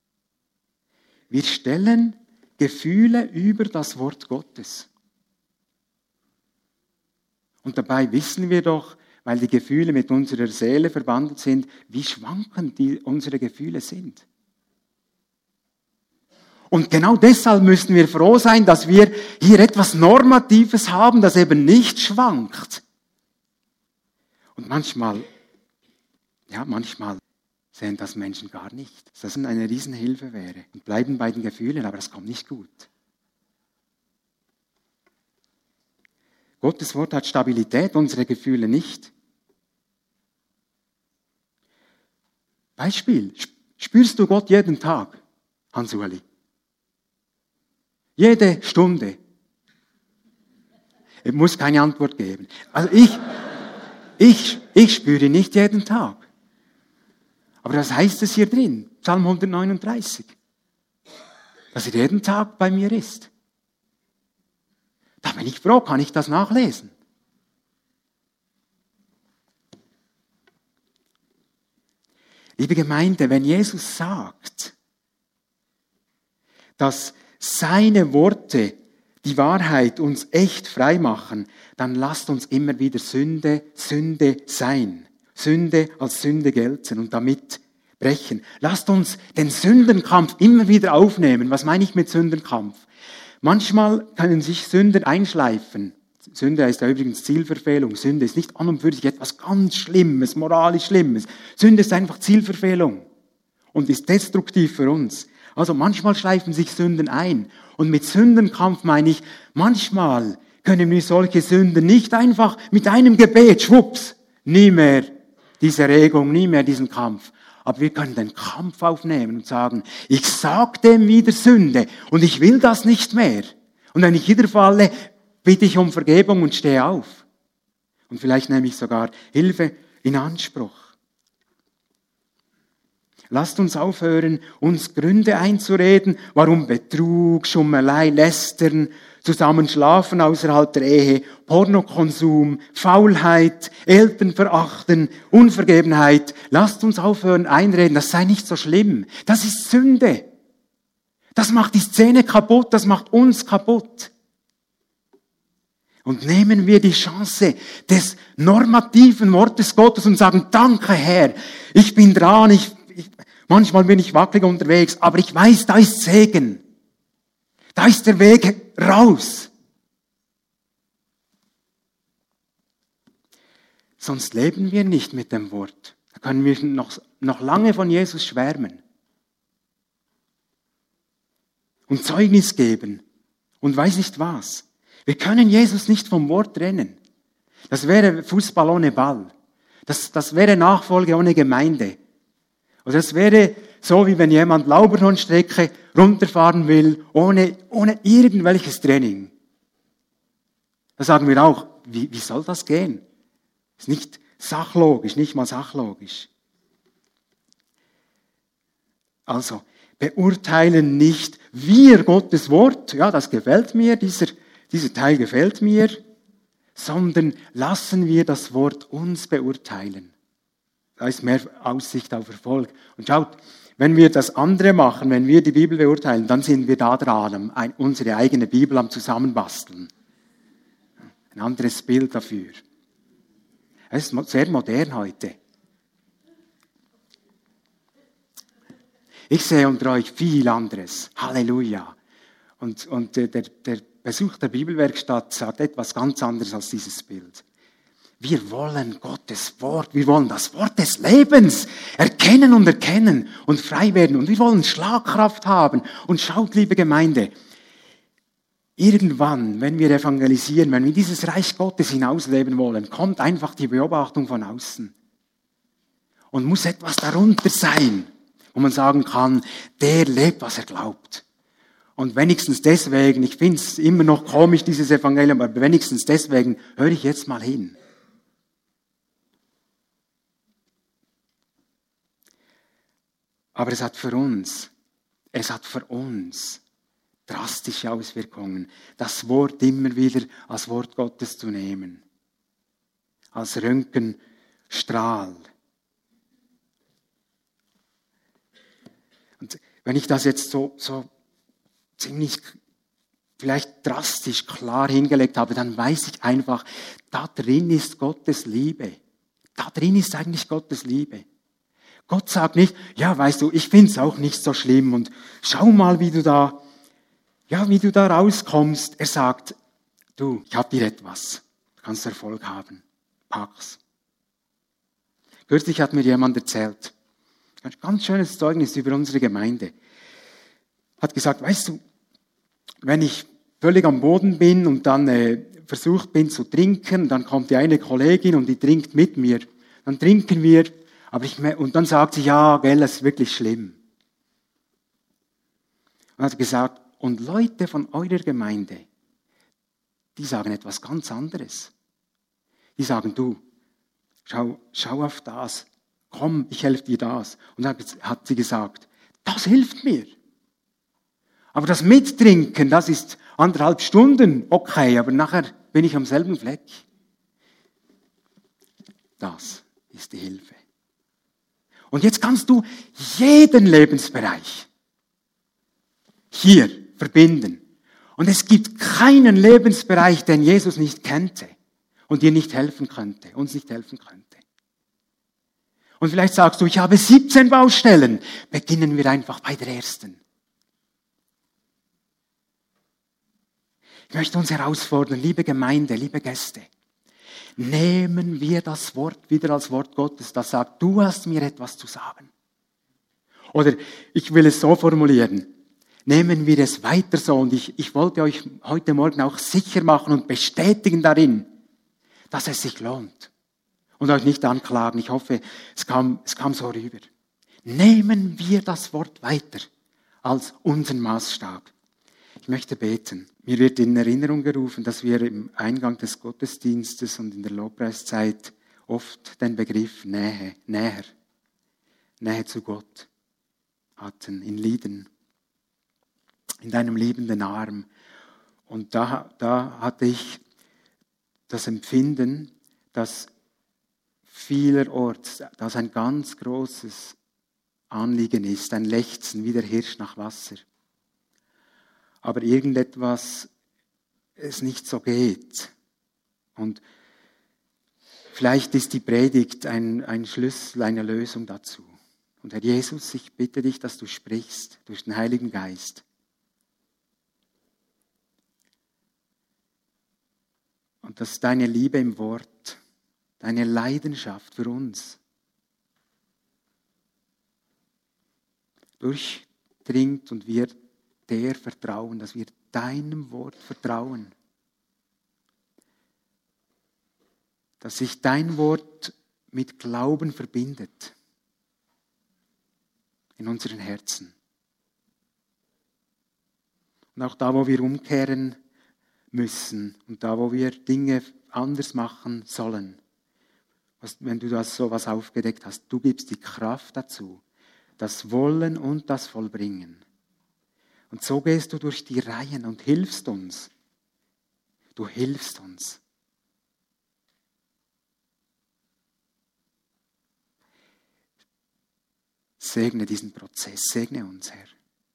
Wir stellen Gefühle über das Wort Gottes. Und dabei wissen wir doch, weil die Gefühle mit unserer Seele verwandelt sind, wie schwankend die, unsere Gefühle sind. Und genau deshalb müssen wir froh sein, dass wir hier etwas Normatives haben, das eben nicht schwankt. Und manchmal, ja, manchmal sehen das Menschen gar nicht. Dass das eine Riesenhilfe wäre. Und bleiben bei den Gefühlen, aber das kommt nicht gut. Gottes Wort hat Stabilität, unsere Gefühle nicht. Beispiel, spürst du Gott jeden Tag, Hans-Uli? Jede Stunde. Ich muss keine Antwort geben. Also ich, ich, ich spüre nicht jeden Tag. Aber was heißt es hier drin? Psalm 139. Dass er jeden Tag bei mir ist. Da bin ich froh, kann ich das nachlesen. Liebe Gemeinde, wenn Jesus sagt, dass seine Worte die Wahrheit uns echt frei machen, dann lasst uns immer wieder Sünde, Sünde sein. Sünde als Sünde gelten und damit brechen. Lasst uns den Sündenkampf immer wieder aufnehmen. Was meine ich mit Sündenkampf? Manchmal können sich Sünden einschleifen. Sünde ist ja übrigens Zielverfehlung. Sünde ist nicht an und für sich etwas ganz Schlimmes, moralisch Schlimmes. Sünde ist einfach Zielverfehlung und ist destruktiv für uns. Also manchmal schleifen sich Sünden ein. Und mit Sündenkampf meine ich, manchmal können wir solche Sünden nicht einfach mit einem Gebet, schwupps, nie mehr diese Regung, nie mehr diesen Kampf. Aber wir können den Kampf aufnehmen und sagen, ich sag dem wieder Sünde und ich will das nicht mehr. Und wenn ich wieder falle, bitte ich um Vergebung und stehe auf. Und vielleicht nehme ich sogar Hilfe in Anspruch. Lasst uns aufhören, uns Gründe einzureden, warum Betrug, Schummelei, Lästern, Zusammenschlafen außerhalb der Ehe, Pornokonsum, Faulheit, Eltern verachten, Unvergebenheit. Lasst uns aufhören einreden, das sei nicht so schlimm. Das ist Sünde. Das macht die Szene kaputt, das macht uns kaputt. Und nehmen wir die Chance des normativen Wortes Gottes und sagen, danke Herr, ich bin dran, ich ich, manchmal bin ich wackelig unterwegs, aber ich weiß, da ist Segen. Da ist der Weg raus. Sonst leben wir nicht mit dem Wort. Da können wir noch, noch lange von Jesus schwärmen. Und Zeugnis geben. Und weiß nicht was. Wir können Jesus nicht vom Wort trennen. Das wäre Fußball ohne Ball. Das, das wäre Nachfolge ohne Gemeinde. Also es wäre so, wie wenn jemand Lauberhornstrecke runterfahren will, ohne, ohne irgendwelches Training. Da sagen wir auch, wie, wie soll das gehen? Ist nicht sachlogisch, nicht mal sachlogisch. Also, beurteilen nicht wir Gottes Wort, ja, das gefällt mir, dieser, dieser Teil gefällt mir, sondern lassen wir das Wort uns beurteilen. Da ist mehr Aussicht auf Erfolg. Und schaut, wenn wir das andere machen, wenn wir die Bibel beurteilen, dann sind wir da dran, unsere eigene Bibel am Zusammenbasteln. Ein anderes Bild dafür. Es ist sehr modern heute. Ich sehe unter euch viel anderes. Halleluja. Und, und der, der Besuch der Bibelwerkstatt sagt etwas ganz anderes als dieses Bild. Wir wollen Gottes Wort, wir wollen das Wort des Lebens erkennen und erkennen und frei werden und wir wollen Schlagkraft haben. Und schaut, liebe Gemeinde, irgendwann, wenn wir evangelisieren, wenn wir dieses Reich Gottes hinausleben wollen, kommt einfach die Beobachtung von außen. Und muss etwas darunter sein, wo man sagen kann, der lebt, was er glaubt. Und wenigstens deswegen, ich finde es immer noch komisch, dieses Evangelium, aber wenigstens deswegen höre ich jetzt mal hin. Aber es hat für uns, es hat für uns drastische Auswirkungen, das Wort immer wieder als Wort Gottes zu nehmen. Als Röntgenstrahl. Und wenn ich das jetzt so, so ziemlich vielleicht drastisch klar hingelegt habe, dann weiß ich einfach, da drin ist Gottes Liebe. Da drin ist eigentlich Gottes Liebe. Gott sagt nicht, ja, weißt du, ich find's auch nicht so schlimm und schau mal, wie du da, ja, wie du da rauskommst. Er sagt, du, ich hab dir etwas. Du kannst Erfolg haben. Pack's. Kürzlich hat mir jemand erzählt, ein ganz schönes Zeugnis über unsere Gemeinde. Hat gesagt, weißt du, wenn ich völlig am Boden bin und dann äh, versucht bin zu trinken, dann kommt die eine Kollegin und die trinkt mit mir. Dann trinken wir aber ich, und dann sagt sie, ja, gell, das ist wirklich schlimm. Und hat gesagt, und Leute von eurer Gemeinde, die sagen etwas ganz anderes. Die sagen, du, schau, schau auf das, komm, ich helfe dir das. Und dann hat sie gesagt, Das hilft mir. Aber das Mittrinken, das ist anderthalb Stunden, okay, aber nachher bin ich am selben Fleck. Das ist die Hilfe. Und jetzt kannst du jeden Lebensbereich hier verbinden. Und es gibt keinen Lebensbereich, den Jesus nicht kannte und dir nicht helfen könnte, uns nicht helfen könnte. Und vielleicht sagst du, ich habe 17 Baustellen. Beginnen wir einfach bei der ersten. Ich möchte uns herausfordern, liebe Gemeinde, liebe Gäste, nehmen wir das Wort wieder als Wort Gottes, das sagt, du hast mir etwas zu sagen. Oder ich will es so formulieren, nehmen wir es weiter so und ich, ich wollte euch heute Morgen auch sicher machen und bestätigen darin, dass es sich lohnt. Und euch nicht anklagen, ich hoffe, es kam, es kam so rüber. Nehmen wir das Wort weiter als unseren Maßstab. Ich möchte beten. Mir wird in Erinnerung gerufen, dass wir im Eingang des Gottesdienstes und in der Lobpreiszeit oft den Begriff Nähe, näher, Nähe zu Gott hatten in Lieden, in deinem liebenden Arm. Und da, da hatte ich das Empfinden, dass vielerorts das ein ganz großes Anliegen ist, ein Lechzen wie der Hirsch nach Wasser aber irgendetwas es nicht so geht. Und vielleicht ist die Predigt ein, ein Schlüssel, eine Lösung dazu. Und Herr Jesus, ich bitte dich, dass du sprichst durch den Heiligen Geist. Und dass deine Liebe im Wort, deine Leidenschaft für uns durchdringt und wird der vertrauen, dass wir deinem Wort vertrauen. Dass sich dein Wort mit Glauben verbindet in unseren Herzen. Und auch da, wo wir umkehren müssen und da, wo wir Dinge anders machen sollen, wenn du das so was aufgedeckt hast, du gibst die Kraft dazu, das Wollen und das Vollbringen. Und so gehst du durch die Reihen und hilfst uns. Du hilfst uns. Segne diesen Prozess, segne uns, Herr.